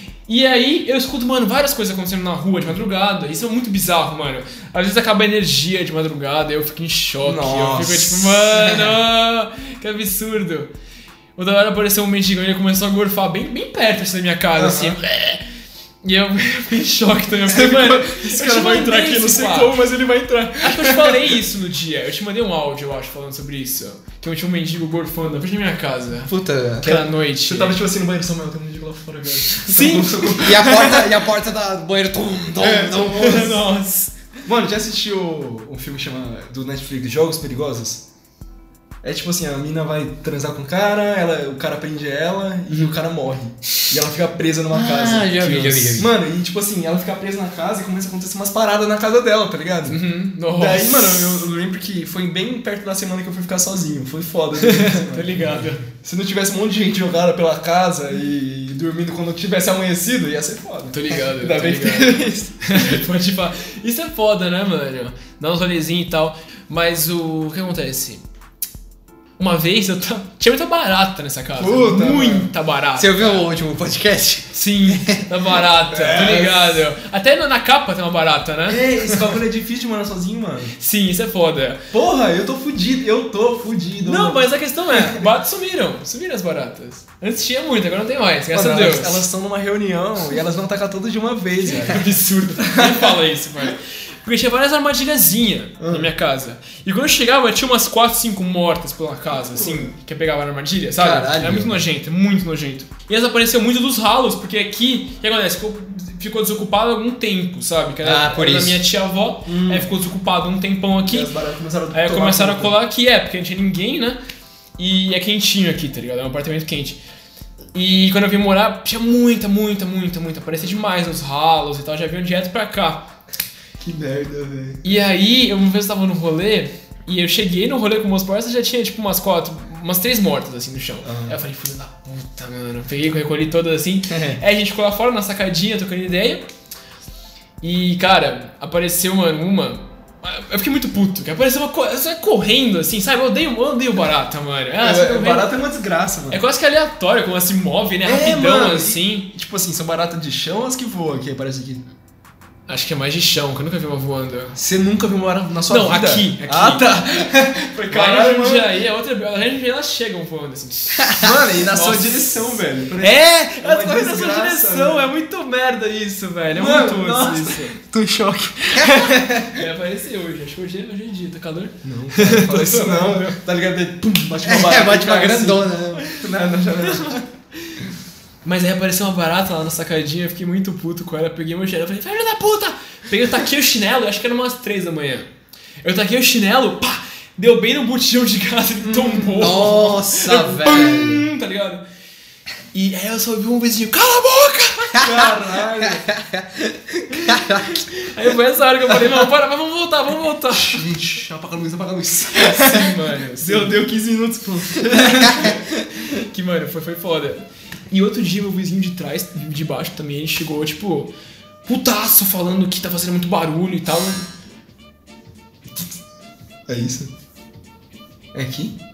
E aí eu escuto, mano, várias coisas acontecendo na rua de madrugada. Isso é muito bizarro, mano. Às vezes acaba a energia de madrugada, eu fico em choque. Eu Nossa. fico tipo, mano, que absurdo. Outra hora apareceu um mendigo e ele começou a gorfar bem, bem perto assim, da minha casa, assim. E eu fiquei em choque também. Eu falei, mano, Esse eu cara te vai entrar mandei aqui, esse não sei papo. como, mas ele vai entrar. Acho É que eu te falei isso no dia. Eu te mandei um áudio, eu acho, falando sobre isso. Que eu tinha um mendigo gorfando na frente da minha casa. Puta. Aquela noite. Você tava tipo assim no banheiro, Samuel, tem um mendigo lá fora, velho. Sim! E a porta, e a porta da, do banheiro. Tum, tum, tum. Nossa. Mano, já assistiu um filme que chama do Netflix Jogos Perigosos? É tipo assim, a mina vai transar com o cara, ela, o cara prende ela e o cara morre. E ela fica presa numa casa. Ah, já vi, já vi, já vi. Mano, e tipo assim, ela fica presa na casa e começa a acontecer umas paradas na casa dela, tá ligado? Uhum. Uhum, Nossa. Daí, mano, eu, eu lembro que foi bem perto da semana que eu fui ficar sozinho. Foi foda. Tá Tá ligado? Se não tivesse um monte de gente jogada pela casa e dormindo quando tivesse amanhecido, ia ser foda. Tô ligado, Ainda tô bem que ligado. tem isso. Pode falar. Isso é foda, né, mano? Dá uns rolezinhos e tal. Mas o, o que acontece? Uma vez eu tava. Tinha muita barata nessa casa. Puta, muita barata. Você ouviu o último podcast? Sim, da barata, tô ligado. Até na- na capa tem uma barata, né? Ei, esse bagulho é difícil de morar sozinho, mano. Sim, isso é foda. Porra, eu tô fudido, eu tô fudido. Não, mas a questão é, baratas sumiram. Sumiram as baratas. Antes tinha muito, agora não tem mais, graças Mano, a Deus. elas- Elas estão numa reunião e elas vão tacar todas de uma vez, velho. Absurdo. Nem fala isso, mano. Porque tinha várias armadilhazinhas na minha casa. E quando eu chegava, tinha umas 4, 5 mortas pela casa, assim, que eu pegava na armadilha, sabe? Caralho. Era muito nojento, muito nojento. E elas apareciam muito dos ralos, porque aqui, o que acontece? Ficou, ficou desocupado há algum tempo, sabe? Que era Ah, por da isso. minha tia-avó, aí ficou desocupado um tempão aqui. As baratas começaram a Aí tomar começaram a conta. colar aqui, é, porque não tinha ninguém, né? E é quentinho aqui, tá ligado? É um apartamento quente. E quando eu vim morar, tinha muita, muita, muita, muita. Parecia demais os ralos e tal, já vinham direto pra cá. Que merda, velho. E aí, eu uma vez eu tava no rolê, e eu cheguei no rolê com meus parceiros, já tinha tipo umas quatro, umas três mortas assim no chão. Aí eu falei, filho da puta, mano. Peguei, recolhi todas assim. aí a gente ficou lá fora na sacadinha, trocando ideia. E, cara, apareceu, mano, uma. Eu fiquei muito puto, que apareceu uma co- só correndo, assim, sabe? Eu odeio, eu odeio barata, mano. Ela só É, correndo. barata é uma desgraça, mano. tá É quase que aleatório como ela se move, né? É, Rapidão, mano. assim. Tipo assim, são baratas de chão ou as que voam aqui, parece aqui? Acho que é mais de chão, que eu nunca vi uma voando. Você nunca viu uma barata na sua Não, vida? aqui, aqui. Ah, tá. Foi Lá em caralho, mano. Jundiaí é outra. Lá em Jundiaí elas chegam voando assim. Mano, e na sua Nossa. direção, velho. Parece- É! uma Elas correm na sua desgraça, né? direção, mano. é muito merda isso, velho. É Mano, muito nossa. osso isso. Tô em choque. Vai aparecer hoje, acho que hoje é hoje é dia, tá calor? Não, cara, fala isso não. Tá ligado? Daí, Pum, bate uma barata. É, bate uma cai assim. grandona, né? Não, não, não, não. Mas aí apareceu uma barata lá na sacadinha, eu fiquei muito puto com ela, peguei meu chinelo, falei, filho da puta! Peguei, eu taquei o chinelo, acho que era umas três da manhã. Eu taquei o chinelo, pá! Deu bem no botijão de casa, ele tombou. Nossa, velho. Pum, tá ligado? E aí eu só ouvi um vizinho, cala a boca! Caralho. Aí foi essa hora que eu falei, não, para, mas vamos voltar, vamos voltar. Gente, apaga a luz, apaga a luz. Sim, mano. Deu, deu 15 minutos, pô. que, mano, foi, foi foda. E outro dia, meu vizinho de trás, de baixo também, ele chegou, tipo, putaço, falando que tá fazendo muito barulho e tal. É isso. É aqui?